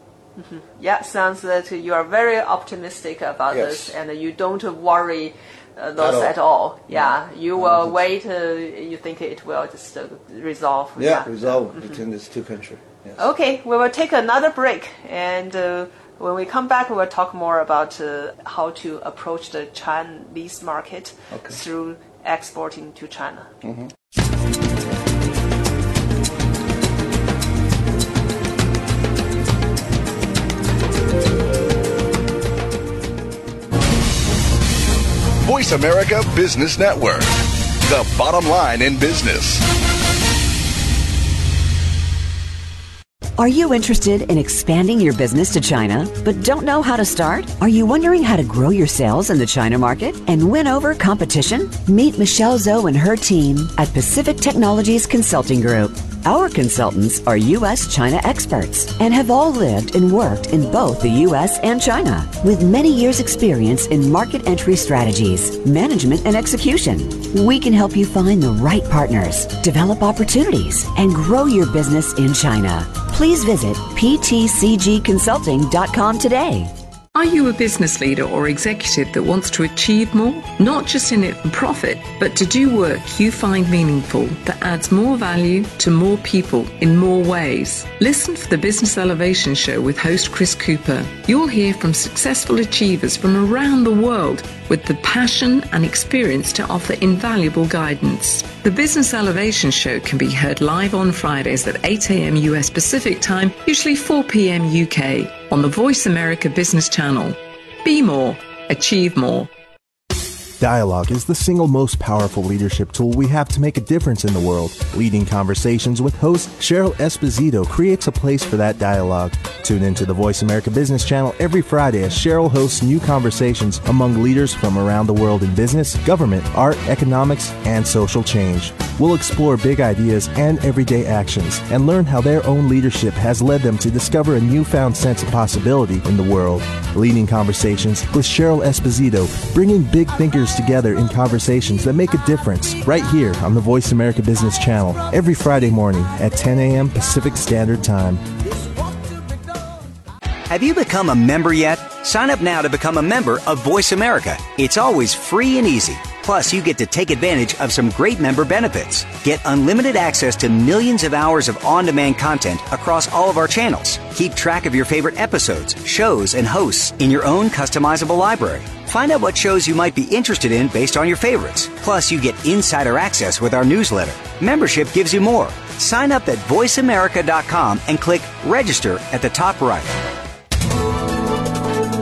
Yeah, sounds that you are very optimistic about Yes. this, and you don't worry uh, those all. at all. Yeah, you will wait. Uh, you think it will just uh, resolve. Yeah, resolve between these two countries. Yes. Okay, we will take another break, and uh, when we come back, we will talk more about uh, how to approach the Chinese market Okay. through exporting to China. Voice America Business Network, the bottom line in business. Are you interested in expanding your business to China but don't know how to start? Are you wondering how to grow your sales in the China market and win over competition? Meet Michelle Zhou and her team at Pacific Technologies Consulting Group. Our consultants are U.S. China experts and have all lived and worked in both the U.S. and China with many years' experience in market entry strategies, management, and execution. We can help you find the right partners, develop opportunities, and grow your business in China. Please visit ptcgconsulting.com today. Are you a business leader or executive that wants to achieve more? Not just in it for profit, but to do work you find meaningful that adds more value to more people in more ways. Listen for the Business Elevation Show with host Chris Cooper. You'll hear from successful achievers from around the world with the passion and experience to offer invaluable guidance. The Business Elevation Show can be heard live on Fridays at 8 a.m. US Pacific Time, usually 4 p.m. UK, on the Voice America Business Channel. Be more, achieve more. Dialogue is the single most powerful leadership tool we have to make a difference in the world. Leading Conversations with host Cheryl Esposito creates a place for that dialogue. Tune into the Voice America Business Channel every Friday as Cheryl hosts new conversations among leaders from around the world in business, government, art, economics, and social change. We'll explore big ideas and everyday actions and learn how their own leadership has led them to discover a newfound sense of possibility in the world. Leading Conversations with Cheryl Esposito, bringing big thinkers together in conversations that make a difference right here on the Voice America Business Channel every Friday morning at 10 a.m. Pacific Standard Time. Have you become a member yet? Sign up now to become a member of Voice America. It's always free and easy. Plus, you get to take advantage of some great member benefits. Get unlimited access to millions of hours of on demand content across all of our channels. Keep track of your favorite episodes, shows, and hosts in your own customizable library. Find out what shows you might be interested in based on your favorites. Plus, you get insider access with our newsletter. Membership gives you more. Sign up at voiceamerica.com and click register at the top right.